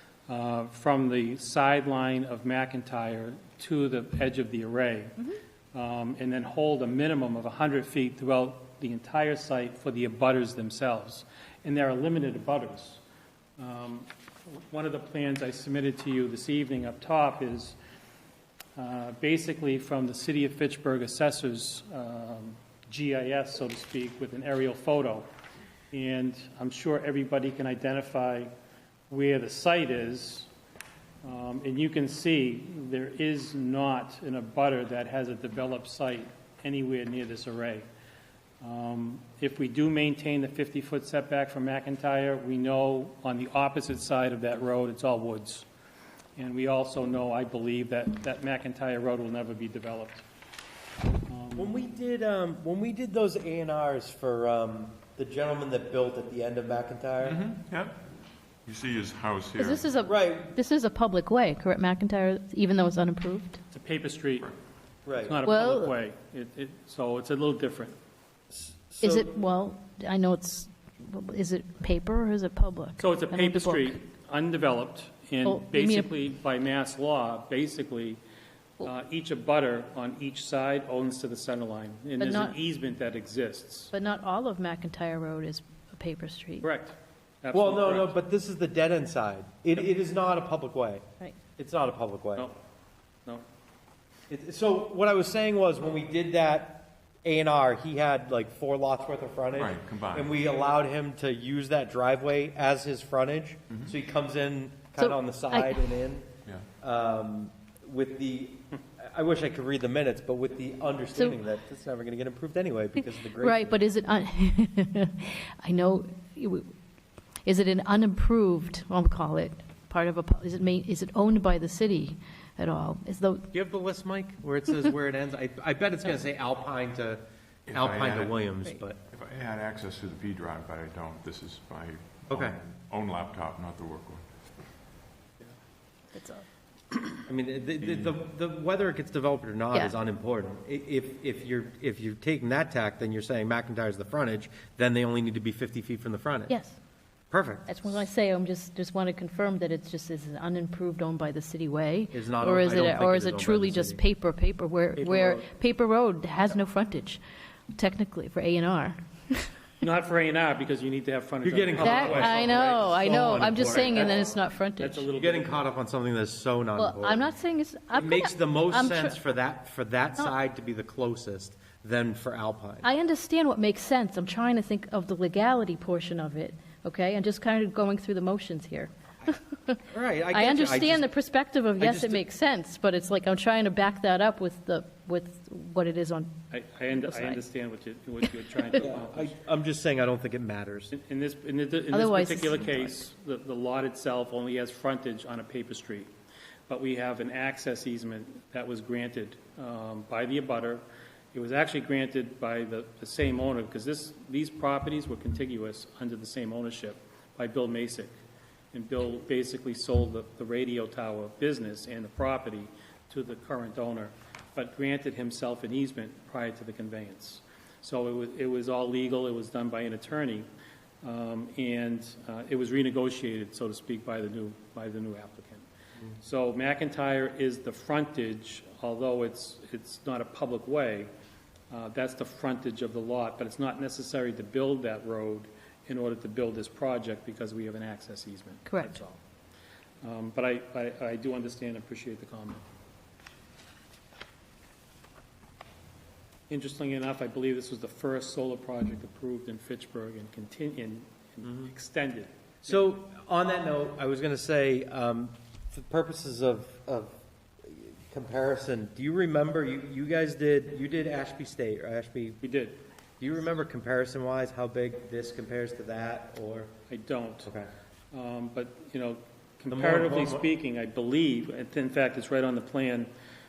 uh, from the sideline of McIntyre to the edge of the array, Um, and then hold a minimum of 100 feet throughout the entire site for the abutters themselves. And there are limited abutters. Um, One of the plans I submitted to you this evening up top is uh, basically from the City of Fitchburg Assessor's um, GIS, so to speak, with an aerial photo. And I'm sure everybody can identify where the site is. Um, And you can see, there is not an abutter that has a developed site anywhere near this array. Um, If we do maintain the 50-foot setback from McIntyre, we know on the opposite side of that road, it's all woods. And we also know, I believe, that, that McIntyre Road will never be developed. When we did, um, when we did those A and Rs for, um, the gentleman that built at the end of Mm-hmm. McIntyre, Yep. You see his house here. Because this is a, right, this is a public way, correct, McIntyre, even though it's unapproved? It's a paper street, right. it's not a Well- public way, it, it, so it's a little different. Is So- it, well, I know it's, is it paper or is it public? So it's a I know paper the book. street, undeveloped, Oh, and you mean a- basically, by mass law, basically, uh, each abutter on each side owns to the center line, and But there's an not- easement that exists. But not all of McIntyre Road is a paper street. Correct? Well, Absolutely no, no, correct. but this is the dead end side. It, it is not a public way. Right. It's not a public way. No, no. It- So what I was saying was, when we did that A and R, he had like four lots worth of frontage. Right, combined. And we allowed him to use that driveway as his frontage, Mm-hmm. so he comes in kind of So on the I- side and in. Yeah. um, with the, I wish I could read the minutes, but with the understanding that it's never going to get improved anyway because of the grade. Right, but is it, un- I know, you- is it an unapproved, I'll call it, part of a, pu- is it ma, is it owned by the city at all? Is though, Do you have the list, Mike, where it says where it ends? I, I bet it's going to say Alpine to, If I Alpine had to it. Williams, but, If I had access to the P drive, but I don't, this is my Okay. own own laptop, not the work one. it's a- I mean, the, the- the, the, whether it gets developed or not Yeah. is unimportant. I- If, if you're, if you're taking that tack, then you're saying McIntyre's the frontage, then they only need to be 50 feet from the frontage. yes, Perfect. that's what I say, I'm just, just want to confirm that it's just, is it unimproved owned by the city way? It's not Or owned- is I don't it, think or it is is it owned by truly the just city. paper, paper, where, Paper where, road. paper road has no frontage technically for A and R? Not for A and R, because you need to have frontage. You're on the getting public That, way. I know, I So know, I'm unimportant. just saying, and then it's not frontage. That's a You're little getting bit, caught up on something that's so Well, non-important. I'm not saying it's, I'm It gonna- makes the most I'm tr- sense for that, for that No. side to be the closest than for Alpine. I understand what makes sense. I'm trying to think of the legality portion of it, okay? I'm just kind of going through the motions here. Right, I I understand the the. perspective of, I yes, just it di- makes sense, but it's like, I'm trying to back that up with the, with what it is on, I, I und- I Aside. understand what you, what you're trying to accomplish. I'm just saying I don't think it matters. In- In this, in the- in this Otherwise, it particular seems like- case, the the lot itself only has frontage on a paper street, but we have an access easement that was granted um, by the abutter. It was actually granted by the the same owner, because this, these properties were contiguous under the same ownership by Bill Masick. And Bill basically sold the the radio tower business and the property to the current owner, but granted himself an easement prior to the conveyance. So it was, it was all legal, it was done by an attorney, um, and uh, it was renegotiated, so to speak, by the new, by the new applicant. So McIntyre is the frontage, although it's, it's not a public way, uh, that's the frontage of the lot, but it's not necessary to build that road in order to build this project because we have an access easement. Correct. That's all. Um, But I, I, I do understand and appreciate the comment. Interestingly enough, I believe this was the first solar project approved in Fitchburg and continued, and extended. So, on that note, I was gonna say, um, for purposes of, of comparison, do you remember, you, you guys did, you did Ashby State, or Ashby, We did. do you remember comparison-wise, how big this compares to that, or? I don't. Okay. Um, But, you know, more- comparatively more- speaking, I believe, and in fact, it's right on the plan,